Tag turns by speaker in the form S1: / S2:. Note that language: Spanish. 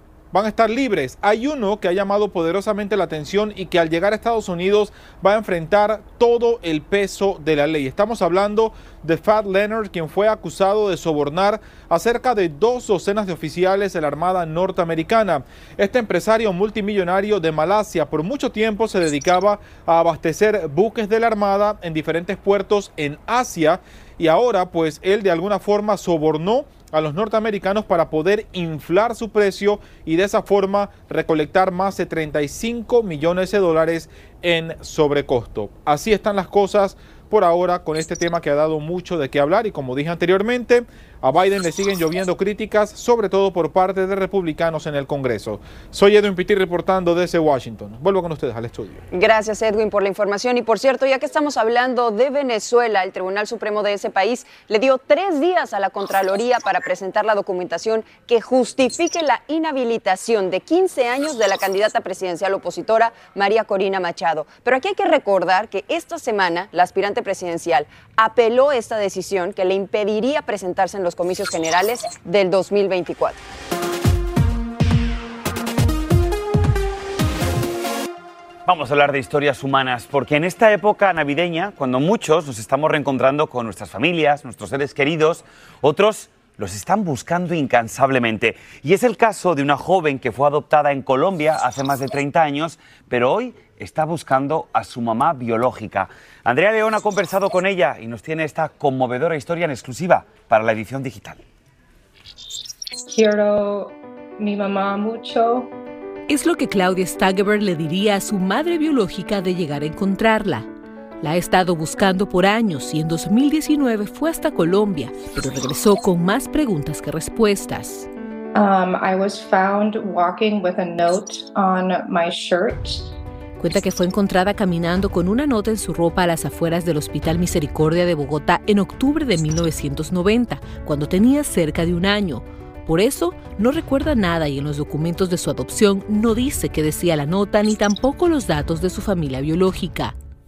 S1: van a estar libres. Hay uno que ha llamado poderosamente la atención y que al llegar a Estados Unidos va a enfrentar todo el peso de la ley. Estamos hablando de Fat Leonard, quien fue acusado de sobornar a cerca de dos docenas de oficiales de la Armada norteamericana. Este empresario multimillonario de Malasia por mucho tiempo se dedicaba a abastecer buques de la Armada en diferentes puertos en Asia y ahora pues él de alguna forma sobornó a los norteamericanos para poder inflar su precio y de esa forma recolectar más de 35 millones de dólares en sobrecosto. Así están las cosas por ahora con este tema que ha dado mucho de qué hablar y como dije anteriormente, a Biden le siguen lloviendo críticas, sobre todo por parte de republicanos en el Congreso. Soy Edwin Pitti reportando desde Washington. Vuelvo con ustedes al estudio.
S2: Gracias Edwin por la información. Y por cierto, ya que estamos hablando de Venezuela, el Tribunal Supremo de ese país le dio tres días a la Contraloría para presentar la documentación que justifique la inhabilitación de 15 años de la candidata presidencial opositora María Corina Machado. Pero aquí hay que recordar que esta semana la aspirante presidencial apeló esta decisión que le impediría presentarse en los comicios generales del 2024.
S3: Vamos a hablar de historias humanas, porque en esta época navideña, cuando muchos nos estamos reencontrando con nuestras familias, nuestros seres queridos, otros los están buscando incansablemente. Y es el caso de una joven que fue adoptada en Colombia hace más de 30 años, pero hoy está buscando a su mamá biológica. Andrea León ha conversado con ella y nos tiene esta conmovedora historia en exclusiva para la edición digital.
S4: Quiero mi mamá mucho.
S5: Es lo que Claudia Stageber le diría a su madre biológica de llegar a encontrarla. La ha estado buscando por años y en 2019 fue hasta Colombia, pero regresó con más preguntas que respuestas.
S4: Um, I was found walking with a note on my shirt.
S5: Cuenta que fue encontrada caminando con una nota en su ropa a las afueras del Hospital Misericordia de Bogotá en octubre de 1990, cuando tenía cerca de un año. Por eso no recuerda nada y en los documentos de su adopción no dice qué decía la nota ni tampoco los datos de su familia biológica.